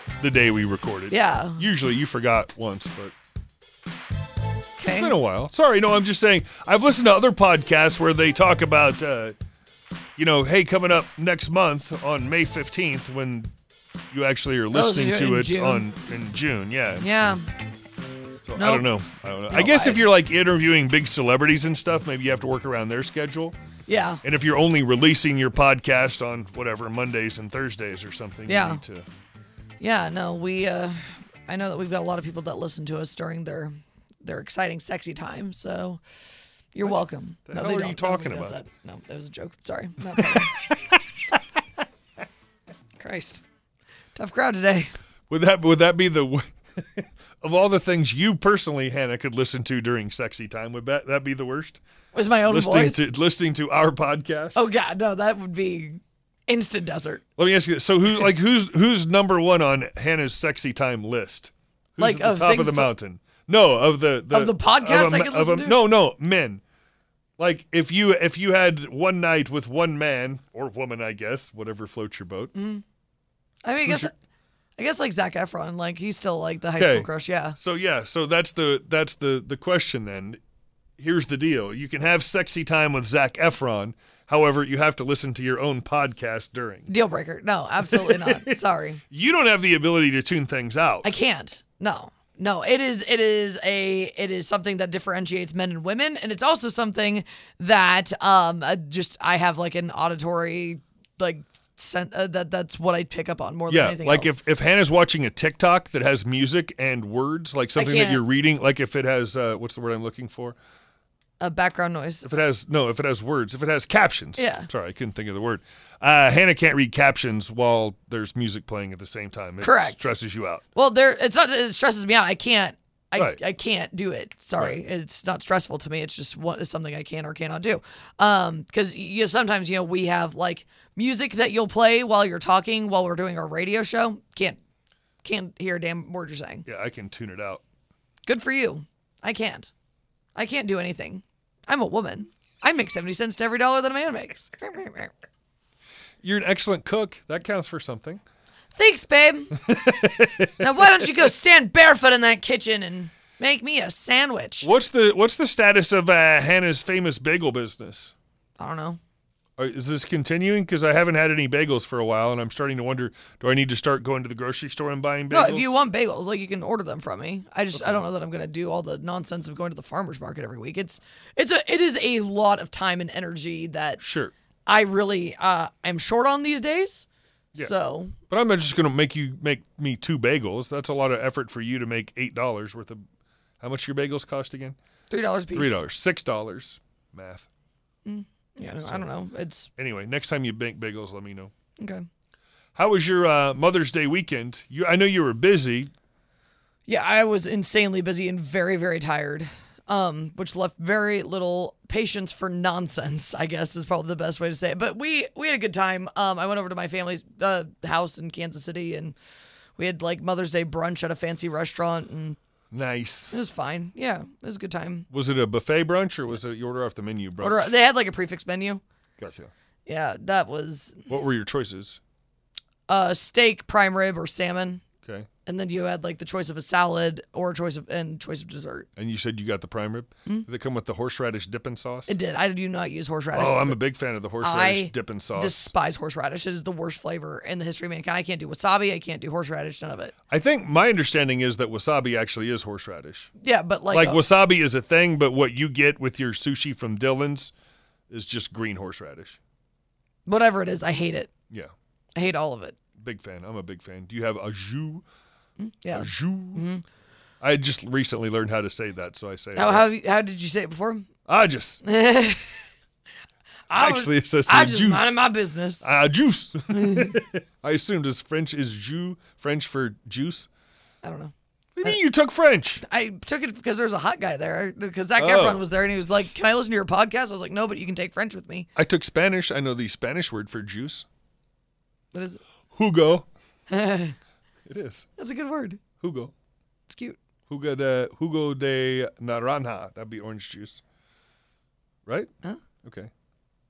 the day we recorded. Yeah. Usually you forgot once, but Okay. it's been a while. Sorry, no, I'm just saying I've listened to other podcasts where they talk about, uh, you know, hey, coming up next month on May 15th when you actually are so listening you're to Oh, in it June. on in June. Yeah. yeah. So I Nope. don't know. I don't know. I No, guess I- if you're like interviewing big celebrities and stuff, maybe you have to work around their schedule. Yeah. And if you're only releasing your podcast on whatever Mondays and Thursdays or something, Yeah. you need to. Yeah. No, we. Uh, I know that we've got a lot of people that listen to us during their their exciting, sexy time. So you're welcome. the no, hell they are you don't. talking Nobody does about? that. No, that was a joke. Sorry. Not funny. Christ. Tough crowd today. Would that would that be the w- of all the things you personally, Hannah, could listen to during sexy time? Would that that be the worst? Was my own listening voice. to listening to our podcast. oh God, no, that would be instant desert. Let me ask you this: So who's like who's who's number one on Hannah's sexy time list? Who's Like, at the of top of things the to- mountain? No, of the, the Of the podcast I I could listen to? No, no, men. Like if you if you had one night with one man or woman, I guess whatever floats your boat. Mm. I mean, I guess. your- I guess like Zach Efron, like he's still like the high Okay. school crush, yeah. So yeah, so that's the that's the the question then. Here's the deal: you can have sexy time with Zach Efron. However, you have to listen to your own podcast during. Deal breaker. No, absolutely not. Sorry. You don't have the ability to tune things out. I can't. No. No, it is it is a it is something that differentiates men and women and it's also something that um uh, just I have like an auditory like sen- uh, that that's what I pick up on more than Yeah, anything like else. if if Hannah's watching a TikTok that has music and words, like something that can't. you're reading, like if it has uh, what's the word I'm looking for? a background noise. If it has no, if it has words, if it has captions. Yeah. Sorry, I couldn't think of the word. Uh, Hannah can't read captions while there's music playing at the same time. It Correct. Stresses you out. Well, there it's not it stresses me out. I can't I, Right. I can't do it. Sorry, it's not stressful to me. It's just what is something I can or cannot do. Um, because you know, sometimes you know we have like music that you'll play while you're talking while we're doing our radio show. Can't can't hear a damn word you're saying. Yeah, I can tune it out. Good for you. I can't. I can't do anything. I'm a woman. I make seventy cents to every dollar that a man makes. You're an excellent cook. That counts for something. Thanks, babe. now why don't you go stand barefoot in that kitchen and make me a sandwich? What's the what's the status of uh, Hannah's famous bagel business? I don't know. Are- Is this continuing? Because I haven't had any bagels for a while, and I'm starting to wonder: Do I need to start going to the grocery store and buying No, bagels? if you want bagels, like you can order them from me. I just I don't know that I'm gonna do all the nonsense of going to the farmers market every week. It's it's a it is a lot of time and energy that Sure. I really uh I'm short on these days. So But I'm not just going to make you make me two bagels. That's a lot of effort for you to make eight dollars worth of. How much your bagels cost again? three dollars a piece. Three dollars, six dollars. Math. Yeah, I don't, I don't know. It's Anyway, next time you bake bagels, let me know. okay. How was your uh, Mother's Day weekend? You, I know you were busy. Yeah, I was insanely busy and very very tired. Um, which left very little patience for nonsense, I guess is probably the best way to say it. But we we had a good time. Um, I went over to my family's uh, house in Kansas City and we had like Mother's Day brunch at a fancy restaurant and Nice. It was fine. Yeah, it was a good time. Was it a buffet brunch or was it you order off the menu brunch? Order. They had like a prefix menu. Gotcha. Yeah, that was What were your choices? uh, steak, prime rib, or salmon, Okay. and then you had like the choice of a salad or a choice of and choice of dessert. And you said you got the prime rib. Did it come with the horseradish dipping sauce? It did. I do not use horseradish. oh, I'm a big fan of the horseradish I dipping sauce. despise horseradish. It is the worst flavor in the history of mankind. I can't do wasabi. I can't do horseradish. None of it. I think my understanding is that wasabi actually is horseradish. Yeah, but like, like uh, wasabi is a thing, but what you get with your sushi from Dylan's is just green horseradish. whatever it is, I hate it. Yeah, I hate all of it. big fan. I'm a big fan. Do you have a jus? Yeah. A jus? I just recently learned how to say that, so I say. it Mm-hmm. How, right. how how did you say it before? I just I was- actually it says I the just juice. minded my Mm-hmm. business. Ah, juice. I assumed as French is jus, French for juice. I don't know. What do you mean you took French? I took it because there was a hot guy there because Zach Oh. Efron was there and he was like, "Can I listen to your podcast?" I was like, "No, but you can take French with me." I took Spanish. I know the Spanish word for juice. That is Hugo. it is that's a good word. Hugo. It's cute. Hugo de Hugo de Naranja. That'd be orange juice, right? Huh? Okay.